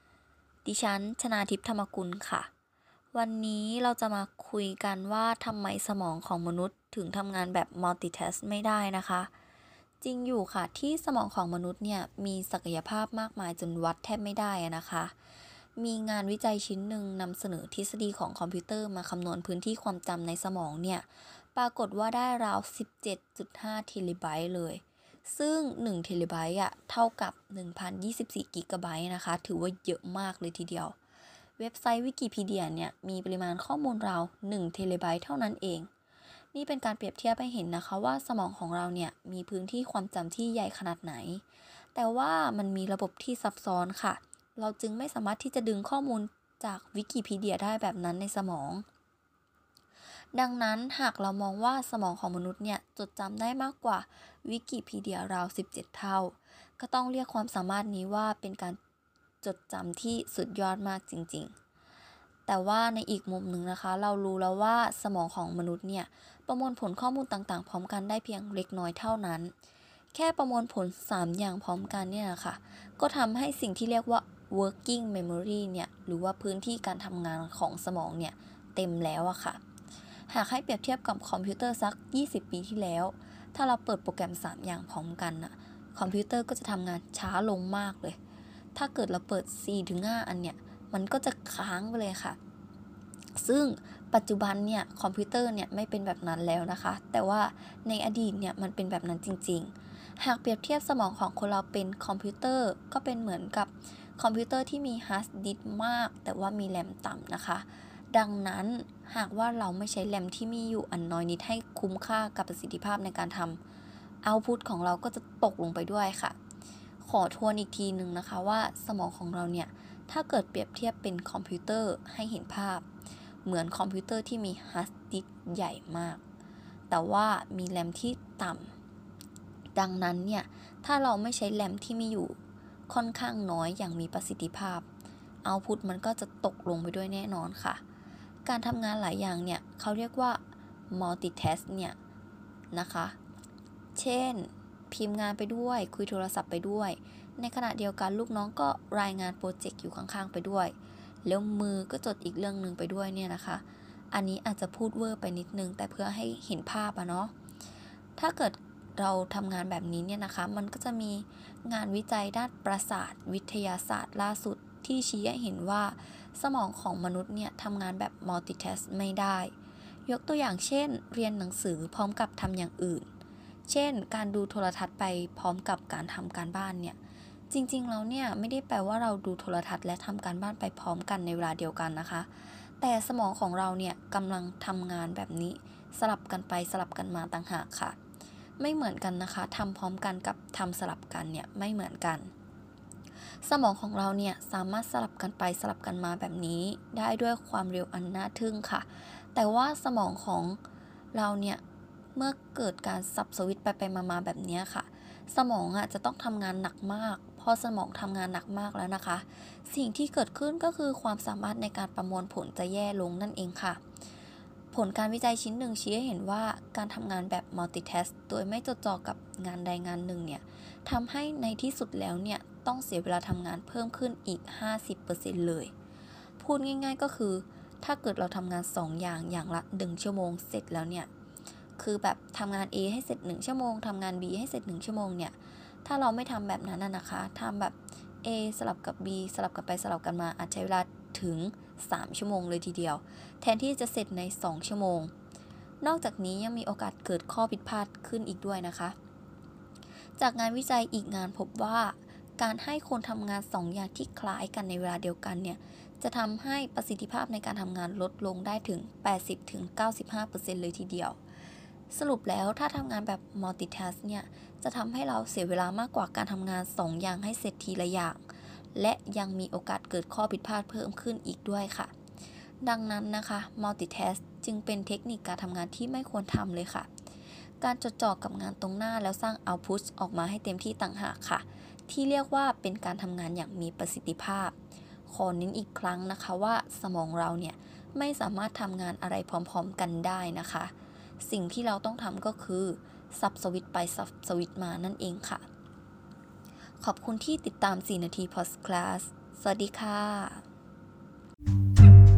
ดิฉัน ชนาทิพย์ธรรมกุลค่ะ วันนี้เราจะมาคุยกันว่าทำไมสมองของมนุษย์ถึงทำงานแบบ multitask ไม่ได้นะคะ จริงอยู่ค่ะที่สมองของมนุษย์เนี่ย มีศักยภาพมากมายจนวัดแทบไม่ได้นะคะ มีงานวิจัยชิ้นหนึ่งนำเสนอทฤษฎีของคอมพิวเตอร์มาคำนวณพื้นที่ความจำในสมองเนี่ย ปรากฏว่าได้ราว 17.5เทราไบต์เลย ซึ่ง1เทราไบต์อะเท่ากับ 1,024กิกะไบต์นะคะ ถือว่าเยอะมากเลยทีเดียว เว็บไซต์วิกิพีเดียเนี่ย มีปริมาณข้อมูลราว1เทราไบต์เท่านั้นเอง นี่เป็นการเปรียบเทียบให้เห็นนะคะว่าสมองของเราเนี่ยมีพื้นที่ความจำที่ใหญ่ขนาดไหน แต่ว่ามันมีระบบที่ซับซ้อนค่ะ เราจึงไม่สามารถที่จะดึงข้อมูลจากวิกิพีเดียได้แบบนั้นในสมอง ดังนั้นหากเรามองว่าสมองของมนุษย์เนี่ย จดจำได้มากกว่าวิกิพีเดียราว 17 เท่า ก็ต้องเรียกความสามารถนี้ว่าเป็นการจดจำที่สุดยอดมากจริง ๆ แต่ว่าในอีกมุมหนึ่งนะคะ เรารู้แล้วว่าสมองของมนุษย์เนี่ย ประมวลผลข้อมูลต่างๆ พร้อมกันได้เพียงเล็กน้อยเท่านั้น แค่ประมวลผล 3 อย่างพร้อมกันเนี่ยนะคะก็ทำให้สิ่งที่เรียกว่า working memory เนี่ยหรือว่าพื้นที่การทำงานของสมองเนี่ยเต็มแล้วอะค่ะ หากให้เปรียบเทียบกับคอมพิวเตอร์สัก 20 ปีที่แล้ว ถ้าเราเปิดโปรแกรม 3 อย่างพร้อมกันอะคอมพิวเตอร์ก็จะทำงานช้าลงมากเลย ถ้าเกิดเราเปิด 4-5 อันเนี่ยมันก็จะค้างไปเลยค่ะ ซึ่งปัจจุบันเนี่ยคอมพิวเตอร์เนี่ยไม่เป็นแบบนั้นแล้วนะคะ แต่ว่าในอดีตเนี่ยมันเป็นแบบนั้นจริง ๆ หากเปรียบเทียบสมองของคนเราเป็นคอมพิวเตอร์ ก็เป็นเหมือนกับคอมพิวเตอร์ที่มีฮาร์ดดิสก์มาก แต่ว่ามีแรมต่ำนะคะ ดังนั้นหากว่าเราไม่ใช้แรมที่มีอยู่อันน้อยนิดให้คุ้มค่ากับประสิทธิภาพในการทำเอาพุตของเราก็จะตกลงไปด้วยค่ะ ขอทวนอีกทีหนึ่งนะคะว่าสมองของเราเนี่ย ถ้าเกิดเปรียบเทียบเป็นคอมพิวเตอร์ให้เห็นภาพ เหมือนคอมพิวเตอร์ที่มีฮาร์ดดิสก์ใหญ่มาก แต่ว่ามีแรมที่ต่ำ ดังนั้นเนี่ย ถ้าเราไม่ใช้แรมที่มีอยู่ค่อนข้างน้อยอย่างมีประสิทธิภาพเอาพุตมันก็จะตกลงไปด้วยแน่นอนค่ะ การทำงานหลายอย่างเนี่ยเขาเรียกว่า multitask เนี่ยนะคะ เช่น พิมพ์งานไปด้วย คุยโทรศัพท์ไปด้วย ในขณะเดียวกันลูกน้องก็รายงานโปรเจกต์อยู่ข้างๆไปด้วย แล้วมือก็จดอีกเรื่องหนึ่งไปด้วยเนี่ยนะคะ อันนี้อาจจะพูดเวอร์ไปนิดนึง แต่เพื่อให้เห็นภาพอะเนาะ ถ้าเกิด เราทำงานแบบนี้เนี่ยนะคะ มันก็จะมีงานวิจัยด้านประสาทวิทยาศาสตร์ล่าสุดที่ชี้ให้เห็นว่า สมองของมนุษย์เนี่ยทำงานแบบ multitask ไม่ได้ ยกตัวอย่างเช่น เรียนหนังสือพร้อมกับทำอย่างอื่น เช่น การดูโทรทัศน์ไปพร้อมกับการทำการบ้านเนี่ย จริงๆแล้วเนี่ยไม่ได้แปลว่าเราดูโทรทัศน์และทำการบ้านไปพร้อมกันในเวลาเดียวกันนะคะ แต่สมองของเราเนี่ยกำลังทำงานแบบนี้ สลับกันไปสลับกันมาต่างหากค่ะ ไม่เหมือนกันนะคะทำพร้อมกันกับทำสลับกันเนี่ยไม่เหมือนกัน สมองของเราเนี่ยสามารถสลับกันไปสลับกันมาแบบนี้ ได้ด้วยความเร็วอันน่าทึ่งค่ะ แต่ว่าสมองของเราเนี่ยเมื่อเกิดการสับสวิตไปไปมาแบบนี้ค่ะ สมองอะจะต้องทำงานหนักมาก พอสมองทำงานหนักมากแล้วนะคะ สิ่งที่เกิดขึ้นก็คือความสามารถในการประมวลผลจะแย่ลงนั่นเองค่ะ ผลการวิจัยชิ้นหนึ่งชี้ให้เห็นว่าการทำงานแบบ multitask โดยไม่จดจ่อกับงานใดงานหนึ่งเนี่ยทำให้ในที่สุดแล้วเนี่ยต้องเสียเวลาทำงานเพิ่มขึ้นอีก 50%เลย พูดง่าย ๆก็คือ ถ้าเกิดเราทำงาน 2 อย่างอย่างละ 1 ชั่วโมงเสร็จแล้วเนี่ยคือแบบทำงาน A ให้เสร็จ 1 ชั่วโมงทำงาน B ให้เสร็จ 1 ชั่วโมงเนี่ยถ้าเราไม่ทำแบบนั้นนะคะทำแบบ A สลับกับ B สลับกันไปสลับกันมาอาจใช้เวลาถึง 3 ชั่วโมงเลยทีเดียว แทนที่จะเสร็จใน 2 ชั่วโมง นอกจากนี้ยังมีโอกาสเกิดข้อผิดพลาดขึ้นอีกด้วยนะคะ จากงานวิจัยอีกงานพบว่าการให้คนทำงาน2อย่างที่คล้ายกันในเวลาเดียวกันเนี่ย จะทำให้ประสิทธิภาพในการทำงานลดลงได้ถึง 80-95%เลยทีเดียว สรุปแล้วถ้าทำงานแบบ multitask เนี่ย จะทำให้เราเสียเวลามากกว่าการทำงาน2อย่างให้เสร็จทีละอย่าง และยังมีโอกาสเกิดข้อผิดพลาดเพิ่มขึ้นอีกด้วยค่ะ ดังนั้นนะคะ multitask จึงเป็นเทคนิคการทำงานที่ไม่ควรทำเลยค่ะ การจดจ่อกับงานตรงหน้าแล้วสร้างเอาพุ t ออกมาให้เต็มที่ต่างหากค่ะ ที่เรียกว่าเป็นการทำงานอย่างมีประสิทธิภาพ ขอเน้นอีกครั้งนะคะว่าสมองเราเนี่ยไม่สามารถทำงานอะไรพร้อมๆกันได้นะคะ สิ่งที่เราต้องทำก็คือสับสวิตไปสับสวิตมานั่นเองค่ะ ขอบคุณที่ติดตาม 4 นาทีพอดคลาสสวัสดีค่